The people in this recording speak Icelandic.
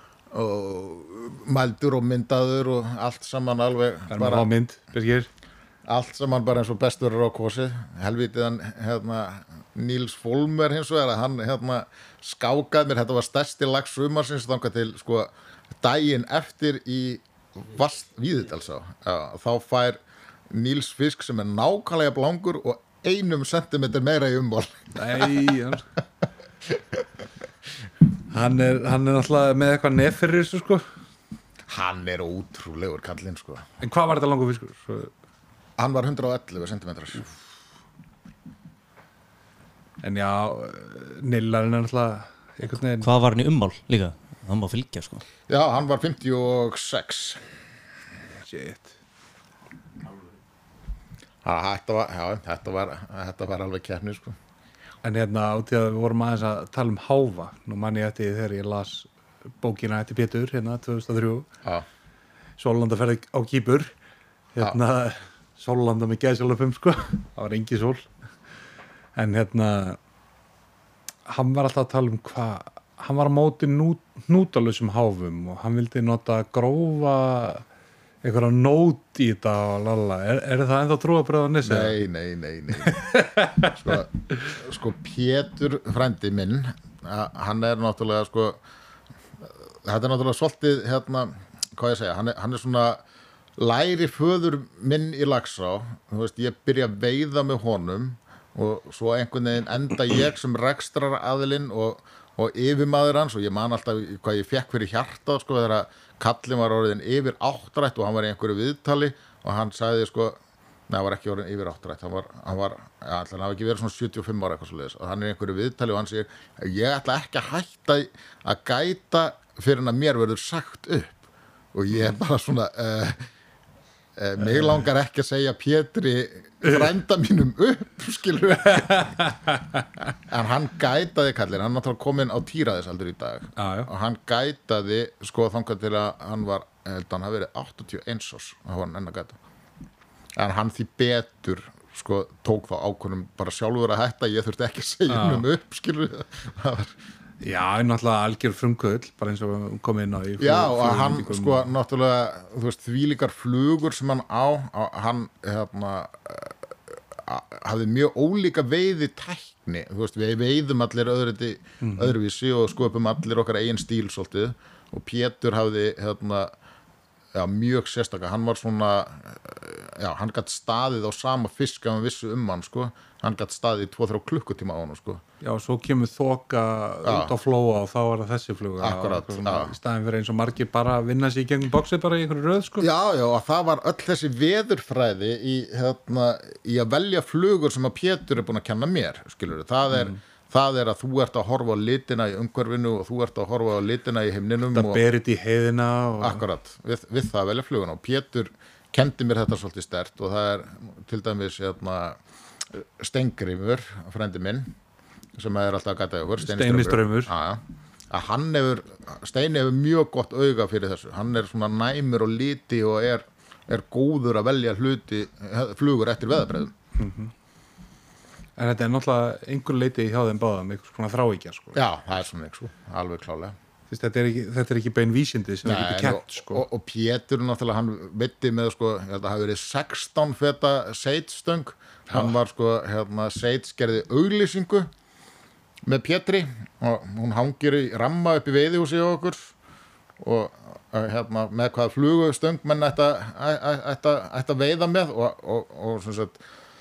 og mældur og myndaður og allt saman alveg á mynd, allt saman bara eins og bestur er á kosið helvitið hann hérna, Níls Fólmer hins vegar að hann hérna, skákaði mér, þetta var stærsti lag sumarsins þangað til sko daginn eftir í vast víðidalsá þá fær Níls fisk sem er nákvæmlega blangur og einum sentimeter meira í umból Nei, hann Hann er, hann er náttúrulega með eitthvað nef fyrir þessu sko. Hann er ótrúlegur kallinn sko. En hvað var þetta langur fiskur? Svo, hann var 111 centimetrar en já, Nillarinn er náttúrulega einhvern veginn Hvað var hann í ummál líka? Það má fylgja sko. Já, hann var 56 Shit þetta, var, já, þetta, var, þetta var alveg kefni sko. En hérna, út í að við vorum aðeins að tala um háfa Nú mann ég eftir þegar ég las bókina eftir Pétur, hérna, 2003 já, Sólandaferði á Kýpur Hérna, Sólanda með gæðsjálfum, sko. Það var engi sól. En hérna Hann var alltaf að tala um hvað Hann var á móti nút, nútalusum háfum Og hann vildi nota grófa einhverja nót í þetta og lala, er, er það ennþá trúabröða nissi? Nei, nei, nei, nei. Sko, sko Pétur frændi minn hann er náttúrulega sko þetta er náttúrulega svolítið hérna, hvað ég segja, hann er, hann er svona læri föður minn í Lagsá þú veist, ég byrja að veiða með honum og svo einhvern veginn enda ég sem rekstrar aðilinn og, og yfirmaður hans og ég man alltaf hvað ég fekk fyrir hjarta sko þegar að kallin var orðin yfir áttrætt og hann var í einhverju viðtali og hann sagði sko hann var ekki orðin yfir áttrætt, hann var, hann var ja, ætla, hann hafi ekki verið svona 75 ára eitthvað svo leiðis og hann er í einhverju viðtali og hann segir ég ætla ekki að hætta að gæta fyrir en að mér verður sagt upp. Og ég er bara svona uh, eh, mig langar ekki að segja Pétri frænda mínum upp skilur en hann gætaði kallin, hann náttúrulega kominn á týraðisaldur í dag. Já. og hann gætaði sko þangað til að hann var held að hann hafi verið 81 ás þá var hann enn að gæta. En hann því betur sko tók þá ákonum bara sjálfur að hætta ég þurfti ekki að segja hann um upp skilur það var Já, náttúrulega algjör frumkvöld bara eins og komum inn á í Já, og hann sko náttúrulega, þú veist, þvílíkar flugur sem hann á, á hann hérna hafði mjög ólíka veiði tækni, þú veist, við veiðum allir öðruði, öðruvísi og skopum allir okkar eigin stíl svolítið. Og Pétur hafði hérna já, mjög sérstaka, hann var svona eh, já, hann gætt staðið á sama fisk að hann vissi um hann, sko. Hann gætt staðið í 2-3 klukkutíma á hann, sko. Já, svo kemur þoka út á flóa og þá er það þessi fluga. Akkurat, Og já. í staðin fyrir eins og margir bara að vinna sér í gegnum bóksið bara í einhverju röð sko. Já, já, og það var öll þessi veðurfræði í, hérna, í að velja flugur sem að Pétur er búin að kenna mér, skilur það er, það er að þú ert að horfa á litina í umhverfinu og þú ert að horfa á litina í himninum það og berið í heiðina og akkurat, við, við það að velja fluguna og Pétur kendi mér þetta svolítið stert og það er til dæmis hérna, Stengrimur, frendi minn sem er alltaf að gæta ykkur Steini Straumur. Já, já. að hann hefur Steini hefur mjög gott auga fyrir þessu hann er svona næmur og liti og er, er góður að velja hluti flugur eftir veðabræðum en þetta er náttúrulega einhver leiti hjá þeim báðum einhvers konar þráíkja sko. já, það er svona ekki, alveg klálega Þvist, þetta, er ekki, þetta er ekki bein vísindi sem getum og, kent sko. og, og Pétur náttúrulega hann veitti með sko, að hafi verið 16 feta seitstöng hann var sko, hérna, seits gerði auglýsingu með Pétri og hún hangir í ramma upp í veiðihúsi á okkur og uh, hérna, með hvaða flugustöng menn ætti að- veiða með og, og, og sem sagt